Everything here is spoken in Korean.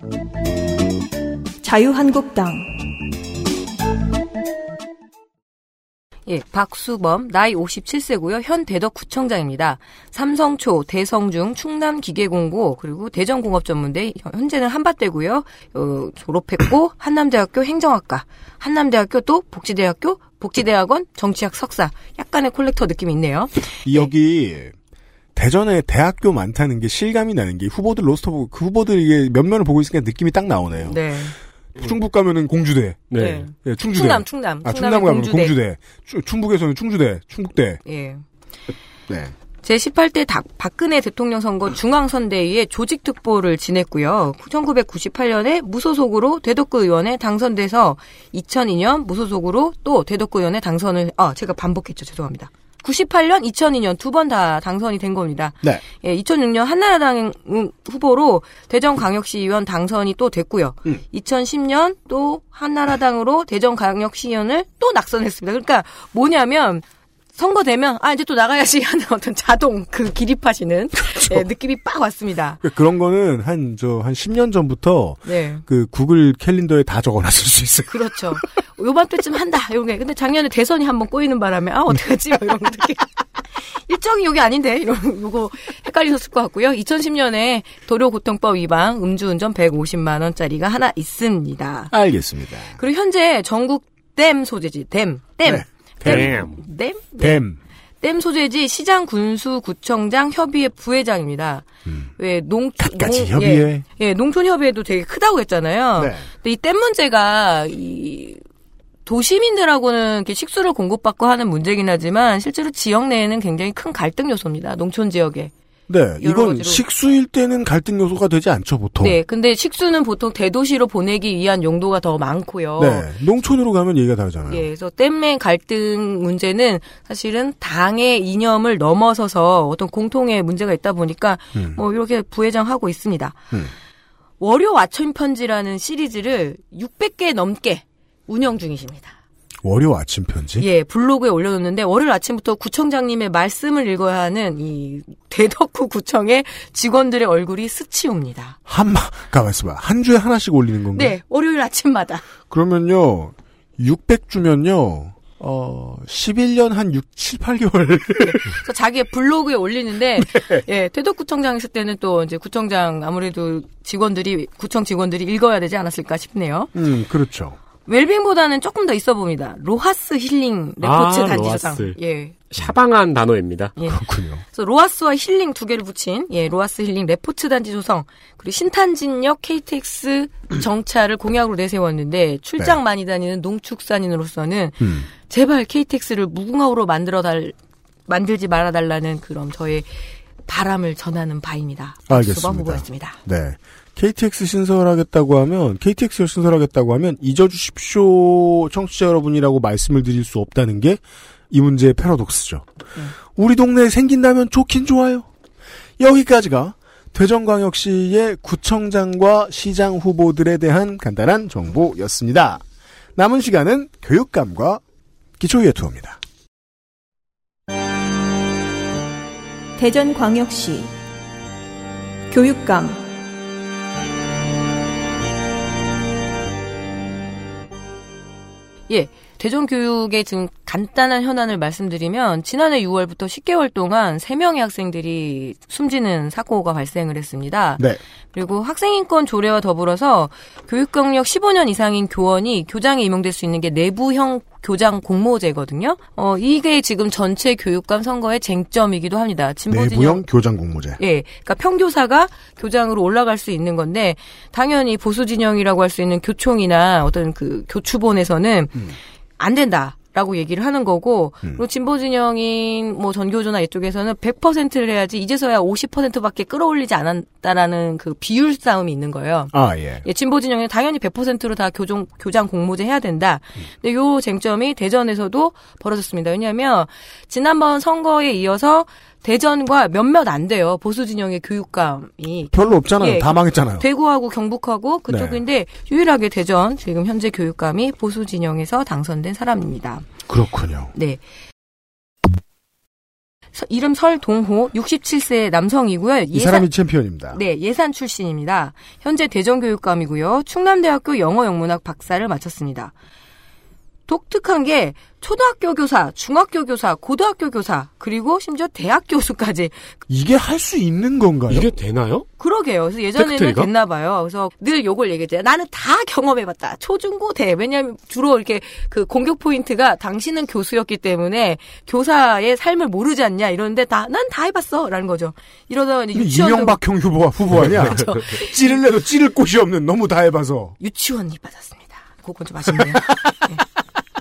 자유한국당 예, 박수범 나이 57세고요. 현 대덕구청장입니다. 삼성초, 대성중, 충남기계공고 그리고 대전공업전문대 현재는 한밭대고요. 어, 졸업했고 한남대학교 행정학과, 한남대학교 또 복지대학교 복지대학원 정치학 석사. 약간의 콜렉터 느낌이 있네요. 여기 대전에 대학교 많다는 게 실감이 나는 게 후보들 로스터 보고 그 후보들 이게 몇 면을 보고 있으니까 느낌이 딱 나오네요. 네. 충북 가면은 공주대, 네. 예, 충주대. 충남, 충남, 아, 충남의 충남 가면 공주대. 추- 충북에서는 충주대, 충북대. 예. 네. 제18대 박근혜 대통령 선거 중앙선대위에 조직특보를 지냈고요. 1998년에 무소속으로 대덕구 의원에 당선돼서 2002년 무소속으로 또 대덕구 의원에 당선을 아 제가 반복했죠 죄송합니다. 98년, 2002년 두 번 다 당선이 된 겁니다. 네. 예, 2006년 한나라당 음, 후보로 대전광역시의원 당선이 또 됐고요. 음. 2010년 또 한나라당으로 대전광역시의원을 또 낙선했습니다. 그러니까 뭐냐면 선거되면 아 이제 또 나가야지 하는 어떤 자동 그 기립하시는 예, 느낌이 빡 왔습니다. 그러니까 그런 거는 한, 저, 한 10년 전부터 네. 그 구글 캘린더에 다 적어 놨을 수 있어요. 그렇죠. 요번 때쯤 한다. 이런 게. 근데 작년에 대선이 한번 꼬이는 바람에 아 어떡하지? 막 이런 것들. 일정이 요게 아닌데 이런 요거 헷갈리셨을 것 같고요. 2010년에 도로교통법 위반 음주운전 150만 원짜리가 하나 있습니다. 알겠습니다. 그리고 현재 전국 댐 소재지 댐, 댐, 네. 댐. 댐, 댐. 댐 소재지 시장 군수 구청장 협의회 부회장입니다. 왜 농, 끝까지 농- 음. 협의회. 예, 농촌 협의회도 되게 크다고 했잖아요. 네. 근데 이 댐 문제가 이 도시민들하고는 이렇게 식수를 공급받고 하는 문제긴 하지만 실제로 지역 내에는 굉장히 큰 갈등 요소입니다. 농촌 지역에. 네. 여러 이건 가지로. 식수일 때는 갈등 요소가 되지 않죠, 보통. 네, 근데 식수는 보통 대도시로 보내기 위한 용도가 더 많고요. 네. 농촌으로 가면 얘기가 다르잖아요. 예, 그래서 댐의 갈등 문제는 사실은 당의 이념을 넘어서서 어떤 공통의 문제가 있다 보니까 뭐 이렇게 부회장하고 있습니다. 음. 월요 아침 편지라는 시리즈를 600개 넘게 운영 중이십니다. 월요 아침 편지. 예, 블로그에 올려놓는데 월요일 아침부터 구청장님의 말씀을 읽어야 하는 이 대덕구 구청의 직원들의 얼굴이 스치옵니다. 한 마, 가만 있어봐. 한 주에 하나씩 올리는 건가? 네, 월요일 아침마다. 그러면요, 600주면요, 어, 11년 한 6, 7, 8개월. 그래서 자기의 블로그에 올리는데 네. 예 태덕구청장 있을 때는 또 이제 구청장 아무래도 직원들이 구청 직원들이 읽어야 되지 않았을까 싶네요. 음, 그렇죠. 웰빙보다는 조금 더 있어 봅니다. 로하스 힐링 레포츠 아, 단지상. 로하스. 예. 샤방한 단어입니다. 예. 그렇군요. 그래서 로하스와 힐링 두 개를 붙인 예, 로하스 힐링 레포츠 단지 조성 그리고 신탄진역 KTX 정차를 공약으로 내세웠는데 출장 많이 다니는 농축산인으로서는 네. 음. 제발 KTX를 무궁화호로 만들어 달 만들지 말아 달라는 그런 저의 바람을 전하는 바입니다. 알겠습니다. 수박 후보였습니다. 네. KTX 신설하겠다고 하면 KTX를 신설하겠다고 하면 잊어주십시오 청취자 여러분이라고 말씀을 드릴 수 없다는 게 이 문제의 패러독스죠. 네. 우리 동네에 생긴다면 좋긴 좋아요. 여기까지가 대전광역시의 구청장과 시장 후보들에 대한 간단한 정보였습니다. 남은 시간은 교육감과 기초의 투어입니다. 대전광역시 교육감 예. 대전 교육의 지금 간단한 현안을 말씀드리면 지난해 6월부터 10개월 동안 3명의 학생들이 숨지는 사고가 발생을 했습니다. 네. 그리고 학생인권 조례와 더불어서 교육경력 15년 이상인 교원이 교장에 임용될 수 있는 게 내부형 교장 공모제거든요. 어, 이게 지금 전체 교육감 선거의 쟁점이기도 합니다. 진보진영 내부형 교장 공모제. 예. 그러니까 평교사가 교장으로 올라갈 수 있는 건데 당연히 보수 진영이라고 할 수 있는 교총이나 어떤 그 교추본에서는 안 된다. 라고 얘기를 하는 거고 그리고 진보 진영인 뭐 전교조나 이쪽에서는 100%를 해야지 이제서야 50%밖에 끌어올리지 않았다라는 그 비율 싸움이 있는 거예요. 아 예. 예, 진보 진영은 당연히 100%로 다 교정, 교장 공모제 해야 된다. 근데 요 쟁점이 대전에서도 벌어졌습니다. 왜냐하면 지난번 선거에 이어서 대전과 몇몇 안 돼요. 보수 진영의 교육감이 별로 없잖아요. 예. 다 망했잖아요. 대구하고 경북하고 네. 그쪽인데 유일하게 대전 지금 현재 교육감이 보수 진영에서 당선된 사람입니다. 그렇군요. 네. 서- 이름 설동호 67세 남성이고요. 이 사람이 챔피언입니다. 네, 예산 출신입니다. 현재 대전교육감이고요. 충남대학교 영어영문학 박사를 마쳤습니다. 독특한 게 초등학교 교사, 중학교 교사, 고등학교 교사, 그리고 심지어 대학 교수까지 이게 할 수 있는 건가요? 이게 되나요? 그러게요. 그래서 예전에는 팩트리가? 됐나 봐요. 그래서 늘 요걸 얘기했잖아요. 나는 다 경험해봤다. 초중고대. 왜냐하면 주로 이렇게 그 공격 포인트가 당신은 교수였기 때문에 교사의 삶을 모르지 않냐 이러는데 다 난 다 해봤어 라는 거죠. 이러다 이제 유치원 이명박형 후보, 후보 아니야? 찌를래도 찌를 곳이 없는 너무 다 해봐서. 유치원이 빠졌습니다. 그건 좀 아쉽네요.